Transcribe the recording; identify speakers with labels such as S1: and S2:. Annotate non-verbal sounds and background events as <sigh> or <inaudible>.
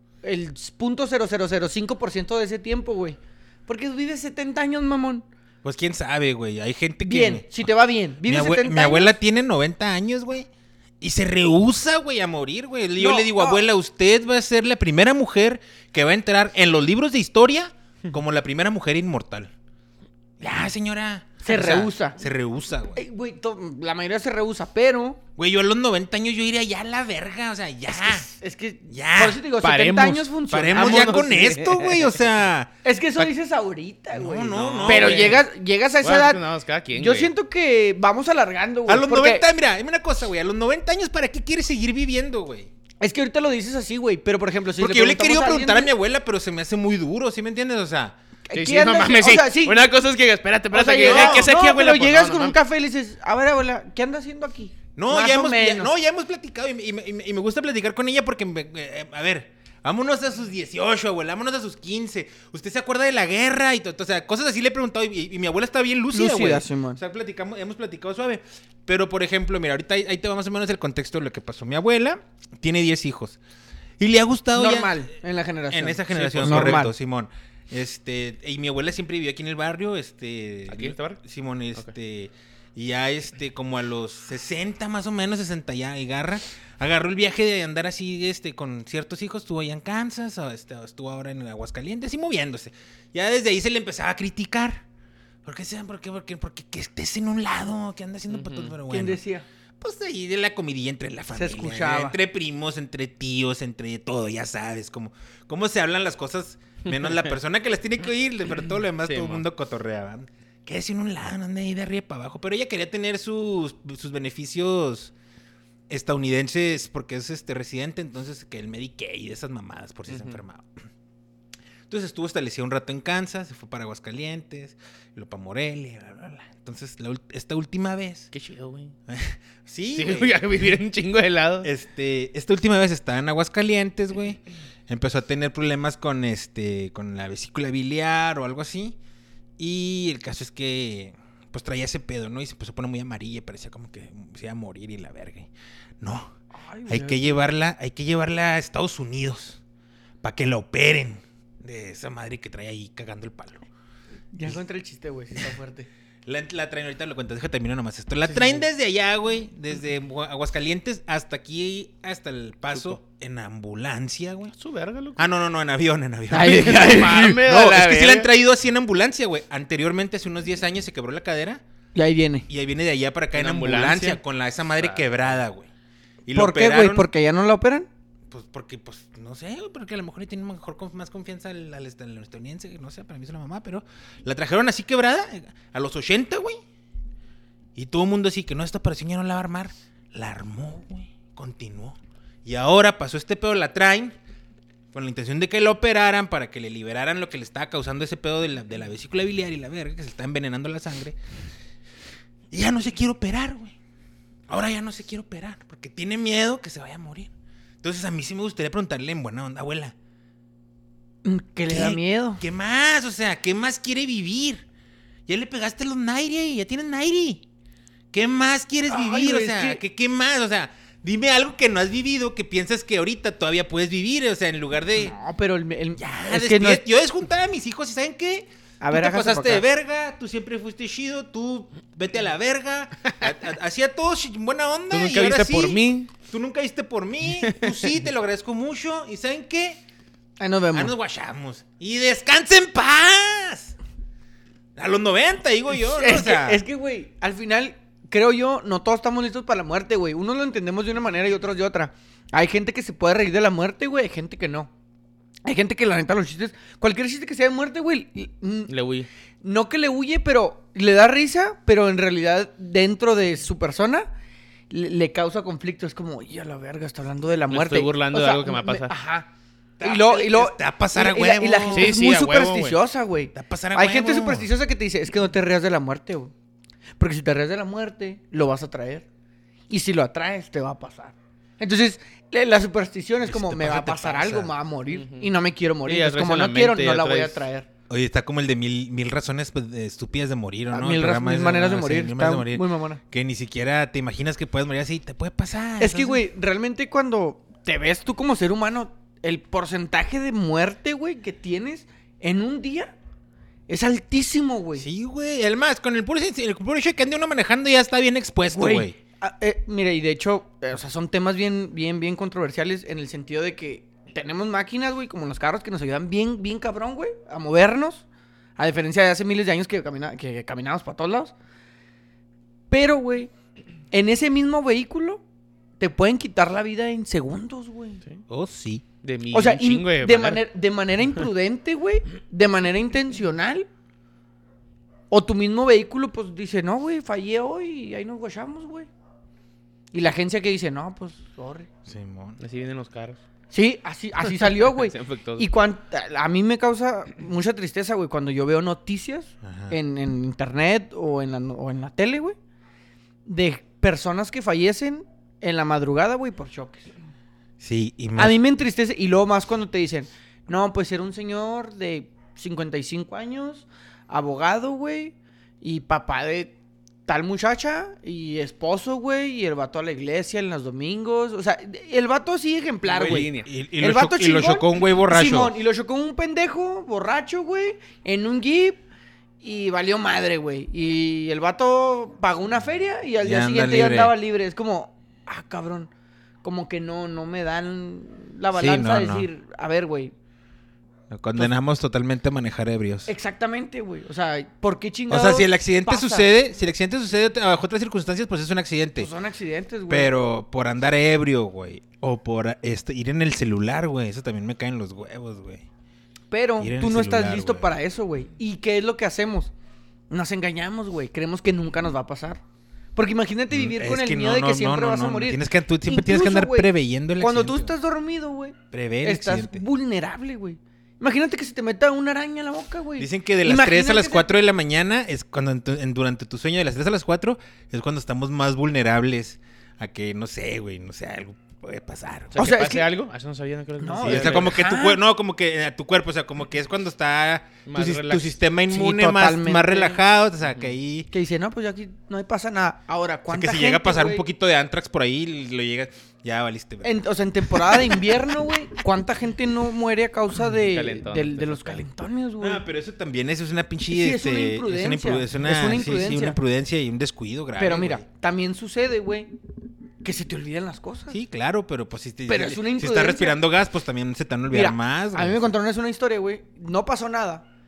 S1: el 0.0005% de ese tiempo, güey. Porque vives 70 años, mamón.
S2: Pues quién sabe, güey. Hay gente que.
S1: Bien, si te va bien.
S2: Mi,
S1: Vives
S2: abue-
S1: 70
S2: mi
S1: años.
S2: abuela tiene 90 años, güey. Y se rehúsa, güey, a morir, güey. Yo
S1: No,
S2: le digo,
S1: no.
S2: abuela, usted va a ser la primera mujer que va a entrar en los libros de historia como la primera mujer inmortal. Ya, señora.
S1: Se
S2: O sea,
S1: rehúsa.
S2: Se rehúsa, güey.
S1: Ey, güey, to- la mayoría se rehúsa, pero.
S2: Güey, yo a los 90 años yo iría ya a la verga, o sea, ya.
S1: Es que.
S2: Ya.
S1: Por eso te digo,
S3: Paremos.
S1: 70 años funciona.
S2: Paremos ya con
S3: sí.
S2: esto, güey, o sea.
S1: Es que eso dices ahorita, güey.
S2: no, no,
S1: Pero
S2: güey.
S1: llegas, llegas a esa
S3: Bueno, es
S1: edad.
S3: que nada más cada quien,
S1: yo
S3: güey.
S1: siento que vamos alargando, güey.
S2: A los
S1: <laughs> porque
S2: 90, mira, dime una cosa, güey, a los 90 años, ¿para qué quieres seguir viviendo, güey?
S1: Es que ahorita lo dices así, güey. Pero por ejemplo, si
S2: Porque yo le quería
S1: preguntamos
S2: preguntar a mi
S1: alguien
S2: abuela, pero se me hace muy duro, ¿sí me entiendes? O sea,
S1: de-
S3: Sí,
S1: ¿qué
S3: sí, no
S1: andas-
S3: mames,
S1: o
S3: sí.
S1: sea, sí.
S3: Una cosa es que, espérate,
S1: O
S3: espérate,
S1: sea,
S3: que, eh,
S1: llegamos-
S3: ¿qué hace aquí,
S1: no,
S3: abuela?
S1: pero
S3: Pues,
S1: llegas
S3: no,
S1: con
S3: no
S1: un
S3: mames.
S1: café y le dices, a ver, abuela, ¿qué anda haciendo aquí?
S2: no,
S1: Más
S2: ya
S1: o
S2: hemos, ya-
S1: menos.
S2: no, ya hemos platicado y, me- y me- y me- y me gusta platicar con ella porque, me- eh, a ver, vámonos a sus 18, abuela, vámonos a sus 15. ¿Usted se acuerda de la guerra? Y to- o sea, cosas así le he preguntado y, y mi abuela está bien lúcida,
S1: Lúcida,
S2: güey.
S1: Simón.
S2: O sea, platicamos, hemos platicado suave. Pero, por ejemplo, mira, ahorita ahí, ahí te va más o menos el contexto de lo que pasó. Mi abuela tiene 10 hijos y le ha gustado ya-
S1: Normal, en la generación.
S2: En esa
S1: Sí,
S2: generación,
S1: pues,
S2: correcto,
S1: normal.
S2: Simón. Este, y mi abuela siempre vivió aquí en el barrio, este...
S3: ¿Aquí en este barrio?
S2: Simón, este... Y ya, este, como a los 60 más o menos, 60 ya, y garra, agarró el viaje de andar así, este, con ciertos hijos, estuvo allá en Kansas, o este, o estuvo ahora en Aguascalientes, y moviéndose. Ya desde ahí se le empezaba a criticar. ¿Por qué sean? ¿Por qué? ¿Por qué? Porque que estés en un lado, que anda haciendo
S3: Ujú.
S2: patos, pero bueno.
S1: ¿Quién decía?
S2: Pues ahí de la comidilla entre la familia.
S1: escuchaba.
S2: Entre primos, entre tíos, entre todo, ya sabes. Cómo, cómo se hablan las cosas, menos la persona que las tiene que oír, pero todo lo demás
S3: Sí,
S2: todo el
S3: mo.
S2: mundo cotorreaba. Quédese en un lado, no ande ahí de arriba para abajo. Pero ella quería tener sus, sus beneficios estadounidenses porque es este residente, entonces que el Medicaid, esas mamadas, por si se
S3: Ujú.
S2: enfermaba. Entonces estuvo establecida un rato en Kansas, se fue para Aguascalientes, luego para Morelia, bla, bla, bla. Entonces, la ult- esta última vez.
S3: Qué chido, güey.
S2: Sí,
S3: Sí,
S2: güey.
S3: güey, a vivir en un chingo de helado.
S2: Este, esta última vez estaba en Aguascalientes, güey. Empezó a tener problemas con este, con la vesícula biliar o algo así. Y el caso es que, pues traía ese pedo, ¿no? Y se empezó a poner muy amarilla, parecía como que se iba a morir y la verga. No, hay que llevarla, hay que llevarla a Estados Unidos para que la operen de esa madre que trae ahí cagando el palo.
S1: Ya encontré el chiste, güey, si está fuerte.
S2: La, la traen ahorita lo cuentas, deja termino nomás esto. La traen desde allá, güey, desde Agua- Aguascalientes hasta aquí, hasta el paso,
S3: Chuco.
S2: en ambulancia, güey.
S3: Su verga, <laughs> loco.
S2: Ah, no, no, no, en avión, en avión. <laughs>
S3: <laughs>
S1: Ay, ay,
S2: no,
S3: mames, a la
S2: es que sí la han
S3: verga.
S2: traído así en ambulancia, güey. Anteriormente, hace unos 10 años, se quebró la cadera
S1: Y ahí viene.
S2: y ahí viene de allá para acá en,
S3: ¿En
S2: ambulancia?
S3: ambulancia?
S2: con la esa madre
S3: Ah.
S2: quebrada, güey. Y lo
S1: ¿Por qué, güey?
S2: operaron,
S1: ¿Porque ya no la operan?
S2: Pues porque, pues, no sé, güey, porque a lo mejor le tienen mejor, conf- más confianza al, al, est- al estadounidense, que no sé, para mí es la mamá, pero la trajeron así quebrada eh, a los 80, güey. Y todo el mundo así que no, esta operación ya no la va a armar. La armó, güey. Continuó. Y ahora pasó este pedo, la traen con la intención de que la operaran para que le liberaran lo que le estaba causando ese pedo de la, de la vesícula biliar y la verga, que se está envenenando la sangre. Y ya no se quiere operar, güey. Ahora ya no se quiere operar porque tiene miedo que se vaya a morir. Entonces a mí sí me gustaría preguntarle en buena onda, abuela.
S1: Mm, Que le da
S2: ¿qué-
S1: miedo.
S2: ¿Qué más? O sea, ¿qué más quiere vivir? Ya le pegaste los 90, ya tienes 90. ¿Qué más quieres
S1: Ay,
S2: vivir? o
S1: güey, es
S2: sea,
S1: que-
S2: ¿qué, qué más? O sea, dime algo que no has vivido que piensas que ahorita todavía puedes vivir. O sea, en lugar de.
S1: No, pero el. el-
S2: Ya,
S1: es que no.
S2: despide- Yo es juntar a mis hijos y ¿saben qué?
S1: A
S2: tú
S1: ver,
S2: te
S1: hágase
S2: pasaste
S1: pa'
S2: de
S1: acá.
S2: verga, tú siempre fuiste chido, tú vete a la verga. Hacía todo chi- buena onda.
S3: Tú
S2: y
S3: nunca
S2: ahora
S3: viste
S2: sí,
S3: por mí.
S2: Tú nunca viste por mí. Tú sí, te lo agradezco mucho. ¿Y saben qué?
S1: Ahí nos
S2: Ah, nos
S1: vemos.
S2: guachamos. Y descansa en paz. A los 90, digo yo, ¿no?
S1: Es
S2: O
S1: que-
S2: sea,
S1: es que, güey, al final, creo yo, no todos estamos listos para la muerte, güey. Unos lo entendemos de una manera y otros de otra. Hay gente que se puede reír de la muerte, güey. Hay gente que no. Hay gente que, la neta, los chistes. Cualquier chiste que sea de muerte, güey. y- mm,
S3: Le huí.
S1: No que le huye, pero le da risa, pero en realidad dentro de su persona le, le causa conflicto. Es como, y a la verga, está hablando de la
S3: Me
S1: muerte.
S3: estoy burlando de algo que me va a pasar.
S1: Ajá.
S2: Te va
S1: y luego,
S2: a-
S1: y luego-
S2: te va a pasar a
S1: y la- y la
S2: huevo.
S1: gente
S3: Sí,
S1: es
S3: sí,
S1: muy
S3: a huevo, güey.
S1: supersticiosa, güey.
S2: Te va a pasar a
S1: Hay gente
S2: huevo.
S1: supersticiosa que te dice, es que no te rías de la muerte, güey. Porque si te rías de la muerte, lo vas a traer. Y si lo atraes, te va a pasar. Entonces, le- la superstición es
S2: Si
S1: como,
S2: te
S1: me
S2: pasa,
S1: va a
S2: te
S1: pasar
S2: pasa".
S1: algo, me va a morir.
S3: Ujú.
S1: Y no me quiero morir.
S3: Y
S1: Entonces,
S3: atraes
S1: como
S3: a la
S1: no quiero,
S3: mente,
S1: no
S3: ya
S1: la voy a
S3: traes-
S1: traer.
S2: Oye, está como el de mil, mil razones pues, de estúpidas de morir, ¿o
S1: Ah,
S2: ¿no?
S1: mil,
S2: El
S1: raz-
S2: programa
S1: mil
S2: ese,
S1: maneras de
S2: ¿no? Sí,
S1: morir.
S2: mil
S1: Está
S2: maneras de morir.
S1: muy mamona.
S2: Que ni siquiera te imaginas que puedes morir así, te puede pasar.
S1: Es
S2: Ah,
S1: que,
S2: entonces-
S1: güey, realmente cuando te ves tú como ser humano, el porcentaje de muerte, güey, que tienes en un día es altísimo, güey.
S2: Sí, güey. Además, con el puro, sen- el puro hecho de que ande uno manejando ya está bien expuesto, güey.
S1: Ah, eh, mira, y de hecho, eh, o sea, son temas bien, bien, bien controversiales en el sentido de que tenemos máquinas, güey, como los carros que nos ayudan bien, bien cabrón, güey, a movernos, A diferencia de hace miles de años que, camina- que caminábamos para todos lados. Pero, güey, en ese mismo vehículo te pueden quitar la vida en segundos, güey.
S2: Oh, sí.
S3: De mi
S1: O sea,
S3: un chingo
S1: in-
S3: de,
S1: de,
S3: maneras.
S1: manera, de manera imprudente, güey. De manera intencional. O tu mismo vehículo, pues dice, no, güey, fallé hoy y ahí nos guachamos, güey. Y la agencia que dice, no, pues, sorry.
S2: Simón.
S3: Así vienen los carros.
S1: Sí, así,
S3: <laughs>
S1: así salió, güey.
S3: Se infectó.
S1: Y cuan- a mí me causa mucha tristeza, güey, cuando yo veo noticias
S2: Ajá.
S1: en, en internet o en, la, no- o en la tele, güey, de personas que fallecen en la madrugada, güey, por choques.
S2: Sí, y más.
S1: A mí me entristece, y luego más cuando te dicen, no, pues era un señor de 55 años, abogado, güey, y papá de tal muchacha, y esposo, güey, y el vato a la iglesia en los domingos. O sea, el vato así ejemplar,
S3: Güey,
S1: güey.
S3: línea.
S2: Y, y
S1: El
S2: lo
S1: vato
S2: cho- y lo
S1: chingón,
S2: chocó un güey borracho.
S1: Simón, y lo chocó un pendejo borracho, güey, en un jeep y valió madre, güey. Y el vato pagó una feria y al
S2: Y
S1: día
S2: anda
S1: siguiente ya
S2: libre.
S1: andaba libre. Es como, ah, cabrón. Como que no, no me dan la
S2: Sí,
S1: balanza
S2: no,
S1: de
S2: no.
S1: decir, a ver, güey.
S2: Lo condenamos totalmente a manejar ebrios.
S1: Exactamente, güey. O sea, ¿por qué
S2: O
S1: chingados?
S2: sea, si el accidente
S1: pasa?
S2: sucede, si el accidente sucede bajo otras circunstancias, pues es un accidente.
S1: Pues son accidentes, güey.
S2: Pero por andar ebrio, güey. O por este, ir en el celular, güey. Eso también me caen los huevos, güey.
S1: Pero
S2: Ir en
S1: tú
S2: el
S1: no estás
S2: celular,
S1: listo
S2: güey.
S1: para eso, güey. ¿Y qué es lo que hacemos? Nos engañamos, güey. Creemos que nunca nos va a pasar. Porque imagínate vivir
S2: Mm, Es
S1: con el
S2: que
S1: miedo
S2: no,
S1: de
S2: no,
S1: que
S2: no,
S1: siempre
S2: no,
S1: vas a
S2: no, no.
S1: morir.
S2: Tienes que, tú siempre tienes que
S1: Incluso,
S2: andar
S1: güey,
S2: preveyendo el
S1: Cuando tú
S2: accidente,
S1: estás dormido, güey,
S2: güey. Prevé el
S1: estás
S2: accidente.
S1: vulnerable, güey. Imagínate que se te meta una araña en la boca, güey.
S2: Dicen que de las 3 a
S1: Imagínate
S2: las
S1: que-
S2: 4 de la mañana es cuando en tu- en- durante tu sueño de las 3 a las 4 es cuando estamos más vulnerables a que no sé, güey, no sé, algo puede pasar.
S3: O sea,
S1: o sea,
S3: que
S1: es
S3: pase
S1: que-
S3: algo. Ah, eso no sabía. No, creo que
S1: No,
S2: Sí,
S3: no,
S1: o
S3: sabía,
S2: o sea,
S3: güey.
S2: como que tu
S1: ajá.
S2: cuerpo, no, como que eh, tu cuerpo, o sea, como que es cuando está tu,
S3: Más
S2: sis- tu
S3: relax.
S2: sistema
S1: Sí,
S2: inmune más, más
S1: totalmente.
S2: relajado, o sea, que ahí
S1: Que dice, no, pues ya aquí no me pasa nada. Ahora,
S2: o sea,
S1: ¿cuánta
S2: que si
S1: gente,
S2: llega a pasar
S1: güey?
S2: un poquito de Antrax por ahí, lo llegas, ya valiste. verga.
S1: En- o sea, en temporada de invierno, güey, ¿cuánta gente no muere a causa de,
S3: Calentón, Ah,
S1: del- de
S3: te
S1: los
S3: sacan.
S1: calentones, güey?
S2: No, pero eso también eso es una pinche
S1: Sí, es una
S2: este,
S1: imprudencia.
S2: Es una, imprudencia.
S1: Es una
S2: Sí,
S1: imprudencia.
S2: una imprudencia y un descuido grave.
S1: Pero mira,
S2: güey.
S1: también sucede, güey, que se te olvidan las cosas.
S2: Sí, claro, pero pues si, te-
S1: Pero es una
S2: si estás
S1: imprudencia.
S2: respirando gas, pues también se te van a olvidar
S1: Mira,
S2: más.
S1: a mí
S2: güey.
S1: me contaron es una historia, güey. No pasó nada,